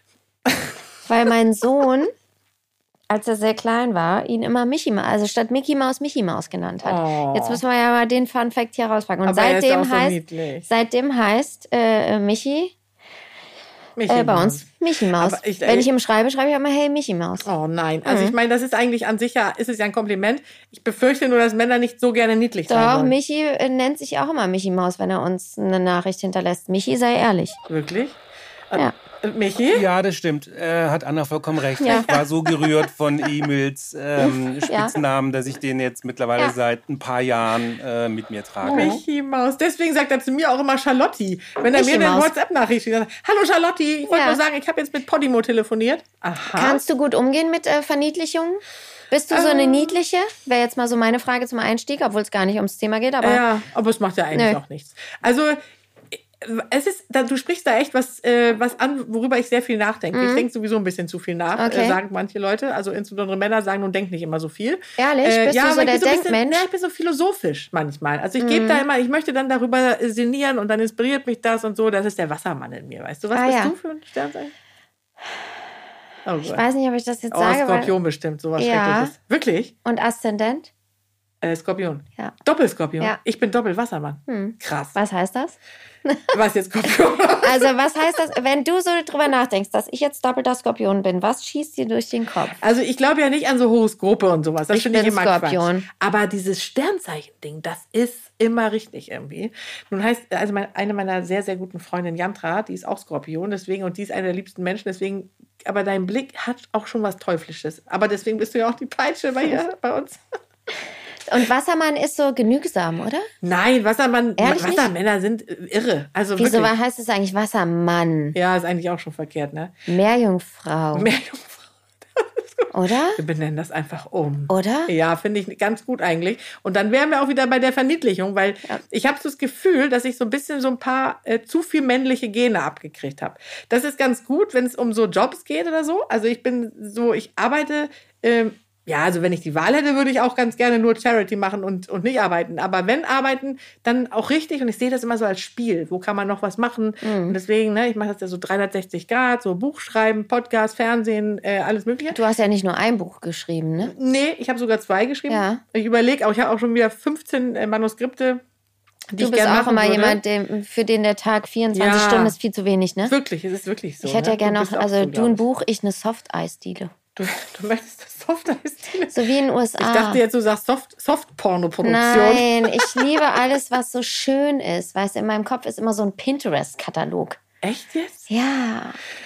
Weil mein Sohn, als er sehr klein war, ihn immer Michi Maus, also statt Mickey Maus Michi Maus genannt hat. Oh. Jetzt müssen wir ja mal den Fun Fact hier rauspacken. Und Aber er ist seitdem, auch so niedlich. heißt, seitdem heißt äh, Michi Michi äh, bei Maus. uns Michi Maus. Aber ich- Wenn ich ich- ihm schreibe, schreibe ich immer Hey Michi Maus. Oh nein, also Mhm. ich meine, das ist eigentlich an sich ja, ist es ja ein Kompliment. Ich befürchte nur, dass Männer nicht so gerne niedlich sein Doch, wollen. Michi äh, nennt sich auch immer Michi Maus, wenn er uns eine Nachricht hinterlässt. Michi, sei ehrlich. Wirklich? Ja. Äh, Michi? ja, das stimmt. Äh, hat Anna vollkommen recht. Ja. Ich war so gerührt von Emils ähm, Ja. Spitznamen, dass ich den jetzt mittlerweile Ja. Oh. seit ein paar Jahren äh, mit mir trage. Michi Maus. Deswegen sagt er zu mir auch immer Charlotti. Wenn er Michi mir eine Maus. WhatsApp-Nachricht schickt, hallo Charlotti, ich wollte Ja. nur sagen, ich habe jetzt mit Podimo telefoniert. Aha. Kannst du gut umgehen mit äh, Verniedlichungen? Bist du so Ähm. eine niedliche? Wäre jetzt mal so meine Frage zum Einstieg, obwohl es gar nicht ums Thema geht, aber Ja, aber es macht ja eigentlich Nö. auch nichts. Also es ist, da, du sprichst da echt was, äh, was an, worüber ich sehr viel nachdenke. Ich denke sowieso ein bisschen zu viel nach, äh, Mhm. Okay. sagen manche Leute. Also insbesondere Männer sagen nun denk nicht immer so viel. Ehrlich? Bist du so weil der ich bin ein bisschen- Denkmensch? Mhm. Ja, ich bin so philosophisch manchmal. Also ich gebe da immer, ich möchte dann darüber äh, sinnieren und dann inspiriert mich das und so. Das ist der Wassermann in mir, weißt du? Was Ah, bist ja. du für ein Sternzeichen? Oh, ich weiß nicht, ob ich das jetzt Oh, sage. Skorpion Weil bestimmt, sowas Ja. Schreckliches. Wirklich? und Aszendent? Äh, Äh, Skorpion. Ja. Doppelskorpion. Ja. Hm. Ich bin Doppelwassermann. Krass. Was heißt das? Was jetzt Skorpion? Also, was heißt das, wenn du so drüber nachdenkst, dass ich jetzt doppelter Skorpion bin, was schießt dir durch den Kopf? Also ich glaube ja nicht an so Horoskope und sowas. Das Ich finde ich bin immer Skorpion. Quatsch. Aber dieses Sternzeichen-Ding, das ist immer richtig irgendwie. Nun heißt, also mein, eine meiner sehr, sehr guten Freundinnen, Yantra, die ist auch Skorpion, deswegen, und die ist einer der liebsten Menschen, deswegen, aber dein Blick hat auch schon was Teuflisches. Aber deswegen bist du ja auch die Peitsche bei, hier, bei uns. Und Wassermann ist so genügsam, oder? Nein, Wassermann, Ehrlich nicht? Wassermänner sind irre. Also Wieso wirklich. heißt es eigentlich Wassermann? Ja, ist eigentlich auch schon verkehrt, ne? Meerjungfrau, Mehr Jungfrau. oder? Wir benennen das einfach um. Oder? Ja, finde ich ganz gut eigentlich. Und dann wären wir auch wieder bei der Verniedlichung, weil ich habe so das Gefühl, dass ich so ein bisschen so ein paar äh, zu viel männliche Gene abgekriegt habe. Das ist ganz gut, wenn es um so Jobs geht oder so. Also ich bin so, ich arbeite. Ähm, ja, also wenn ich die Wahl hätte, würde ich auch ganz gerne nur Charity machen und, und nicht arbeiten. Aber wenn arbeiten, dann auch richtig. Und ich sehe das immer so als Spiel. Wo kann man noch was machen? Und deswegen, ne, ich mache das ja so 360 Grad, so Buch schreiben, Podcast, Fernsehen, äh, alles Mögliche. Du hast ja nicht nur ein Buch geschrieben, ne? Nee, ich habe sogar zwei geschrieben. Ja. Ich überlege, aber ich habe auch schon wieder 15 äh, Manuskripte, die Du ich bist gerne auch machen immer würde. jemand, dem, für den der Tag 24 Ja. Stunden ist viel zu wenig, ne? Wirklich, es ist wirklich so. ich hätte ne? ja gerne Du noch, bist also so, du glaub ein ich. Buch, ich eine Soft-Eis-Diele. Du, du möchtest das soft eis So wie in den USA. Ich dachte jetzt, du sagst Soft- Soft-Porno-Produktion. Nein, ich liebe alles, was so schön ist. Weißt du, in meinem Kopf ist immer so ein Pinterest-Katalog. Echt jetzt? Ja.